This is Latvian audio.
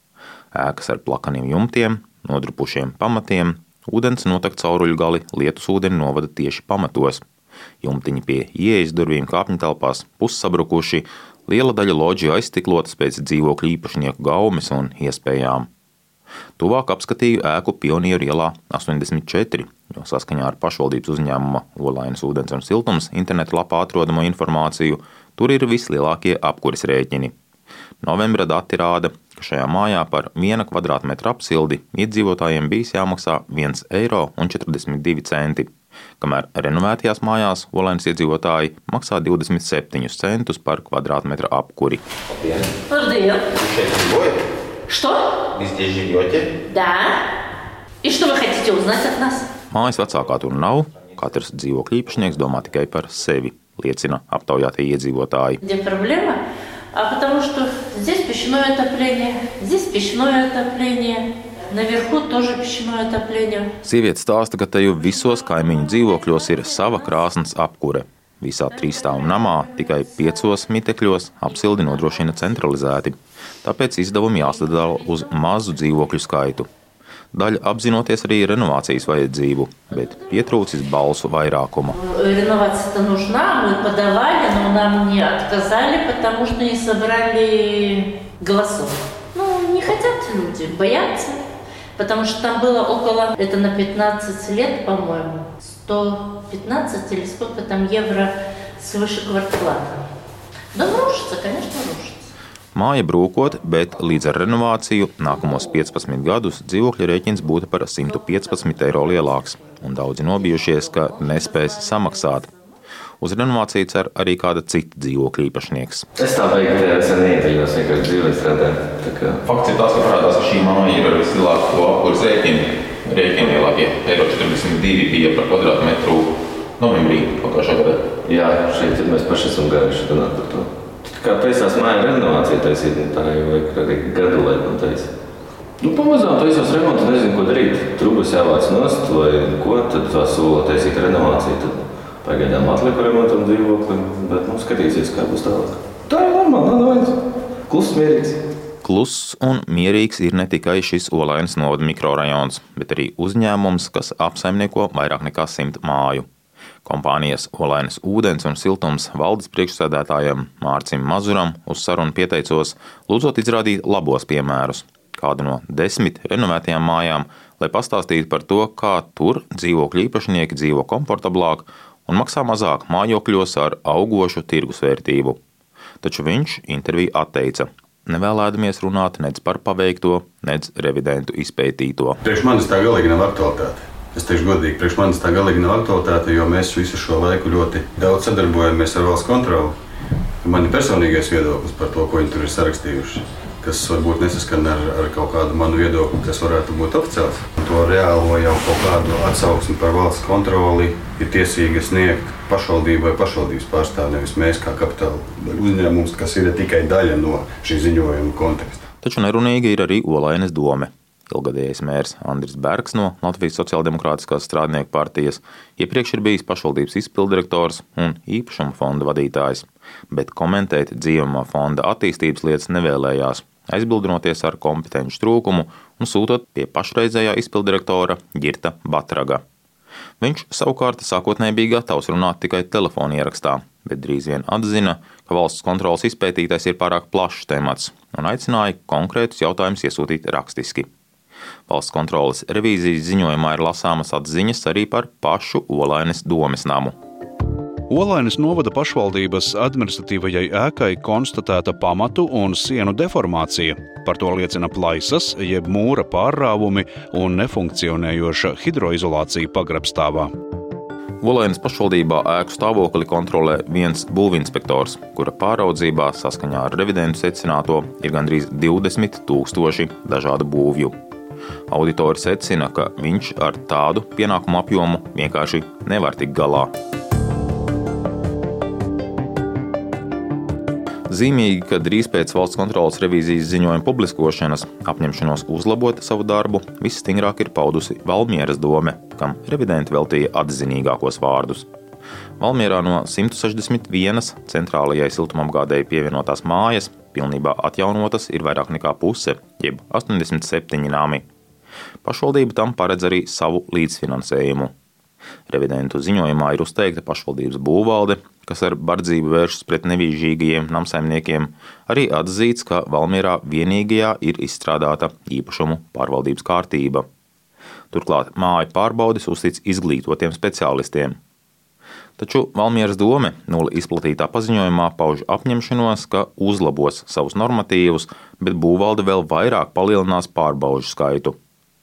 Ēkas ar plakaniem jumtiem, nodrupušiem pamatiem, ūdens notek cauruļu gali lietus ūdeni novada tieši pamatos. Jumtiņi pie ieejas durvīm kāpņu telpās pussabrukuši, liela daļa loģiju aizstiklotas pēc dzīvokļu īpašnieku gaumes un iespējām. Tuvāk apskatīju ēku Pionieru ielā 84, jo saskaņā ar pašvaldības uzņēmuma Olainas ūdens un siltums interneta lapā atrodamo informāciju, tur ir vislielākie apkuras rēķini. Novembra dati rāda, ka šajā mājā par 1 kvadrātmetru apsildi iedzīvotājiem bijis jāmaksā 1,42 eiro, kamēr renovētajās mājās Olainas iedzīvotāji maksā 27 centus par kvadrātmetru apkuri. Labdien! Что? Вы здесь живете? Да. И что вы хотите узнать от нас? Mājas vecākā tur nav. Katrs dzīvokļa īpašnieks domā tikai par sevi, liecina aptaujātie iedzīvotāji. Где проблема? А потому что здесь печное отопление, здесь печное отопление, Наверху тоже печное отопление. Sieviete stāsta, ka te jau visos kaimiņu dzīvokļos ir sava krāsnes apkure. Visā trīsstāvu namā tikai piecos mitekļos apsildi nodrošina centralizēti tāpēc izdevumi jāsadala uz mazu dzīvokļu skaitu. Daļa apzinoties arī renovācijas vajadzību, bet pietrūcis balsu vairākuma. Renovācija нужна, мы подавали, но нам не отказали, потому что не собрали голосов. Ну, не хотят люди, боятся, потому что там было около, это на 15 лет, по-моему, 115 или сколько там евро свыше квартплата. Дом рушится, конечно, рушится. Māja brūkot, bet līdz ar renovāciju nākamos 15 gadus dzīvokļa rēķins būtu par 115 eiro lielāks, un daudzi nobijušies, ka nespēs samaksāt. Uz renovāciju cer arī kāda cita dzīvokļa īpašnieks. Es tā beigās sen ieteicos, vienkārši dzīvē strādāju. Kā... Fakts ir tas, ka parādās, ka šī māja ir ar vislielāko apkurs rēķinu. Rēķini lielākie - eiro 42 bija par kvadrātmetru novembrī pagājušā gada. Jā, šeit mēs paši esam gājuši runāt par to. Kā taisās māja renovācija taisīt, nu, tā jau vajag arī gadu laikam taisīt. Nu, pamazām taisos remontu, nezinu, ko darīt. Trubas jāvāc nost vai ko, tad tā sola taisīt renovāciju. Tad pagaidām atliku remontam dzīvokli, bet nu, skatīsies, kā būs tālāk. Tā ir normāli, nav nevajag. Kluss, mierīgs. Kluss un mierīgs ir ne tikai šis Olainas novada mikrorajons, bet arī uzņēmums, kas apsaimnieko vairāk nekā simt māju. Kompānijas Olainas ūdens un siltums valdes priekšsēdētājam Mārcim Mazuram uz sarunu pieteicos, lūdzot izrādīt labos piemērus, kādu no desmit renovētajām mājām, lai pastāstītu par to, kā tur dzīvokļu īpašnieki dzīvo komfortablāk un maksā mazāk mājokļos ar augošu tirgusvērtību. Taču viņš interviju atteica, nevēlēdamies runāt nec par paveikto, nec revidentu izpētīto. Priekš manis tā galīgi nav aktualitāte. Es teikšu, godīgi, priekš manis tā galīgi nav aktualitāte, jo mēs visu šo laiku ļoti daudz sadarbojamies ar valsts kontroli. Man ir personīgais viedoklis par to, ko viņi tur ir sarakstījuši, kas varbūt nesaskan ar, ar kaut kādu manu viedokli, kas varētu būt oficiāls. To reālo jau kaut kādu atsauksmi par valsts kontroli ir tiesīgi sniegt pašvaldībai, pašvaldības pārstāvjiem, nevis mēs kā kapitāla uzņēmums, kas ir tikai daļa no šī ziņojuma konteksta. Taču nerunīgi ir arī Olainas doma. Ilgadējais mērs Andris Bergs no Latvijas Sociāldemokrātiskās strādnieku partijas iepriekš ir bijis pašvaldības izpildirektors un īpašuma fonda vadītājs, bet komentēt dzīvumā fonda attīstības lietas nevēlējās aizbildinoties ar kompetenci trūkumu un sūtot pie pašreizējā izpildirektora Girta Batraga. Viņš savukārt sākotnēji bija gatavs runāt tikai telefona ierakstā, bet drīz vien atzina, ka valsts kontrolas izpētītais ir pārāk plašs temats un aicināja konkrētus jautājumus iesūtīt rakstiski. Valsts kontrolas revīzijas ziņojumā ir lasāmas atziņas arī par pašu Olainas domes namu. Olainas novada pašvaldības administratīvajai ēkai konstatēta pamatu un sienu deformācija. Par to liecina plaisas, jeb mūra pārrāvumi un nefunkcionējoša hidroizolācija pagrabstāvā. Olainas pašvaldībā ēku stāvokli kontrolē viens būvinspektors, kura pāraudzībā saskaņā ar revidentu secināto ir gandrīz 20 tūkstoši dažādu būvju. Auditori secina, ka viņš ar tādu pienākumu apjomu vienkārši nevar tikt galā. Zīmīgi, ka drīz pēc valsts kontrolas revīzijas ziņojuma publiskošanas apņemšanos uzlabot savu darbu visstingrāk ir paudusi Valmieras dome, kam revidenti veltīja atzinīgākos vārdus. Valmierā no 161 centrālajai siltumapgādēji pievienotās mājas pilnībā atjaunotas ir vairāk nekā puse, jeb 87 nami. Pašvaldība tam paredz arī savu līdzfinansējumu. Revidentu ziņojumā ir uzteikta pašvaldības būvvalde, kas ar bardzību vēršas pret nevīžīgajiem namsaimniekiem, arī atzīts, ka Valmierā vienīgajā ir izstrādāta īpašumu pārvaldības kārtība. Turklāt māju pārbaudes uztic izglītotiem speciālistiem. Taču Valmieras dome nulle izplatītā paziņojumā pauž apņemšanos, ka uzlabos savus normatīvus, bet būvvalde vēl vairāk palielinās pārbaužu skaitu.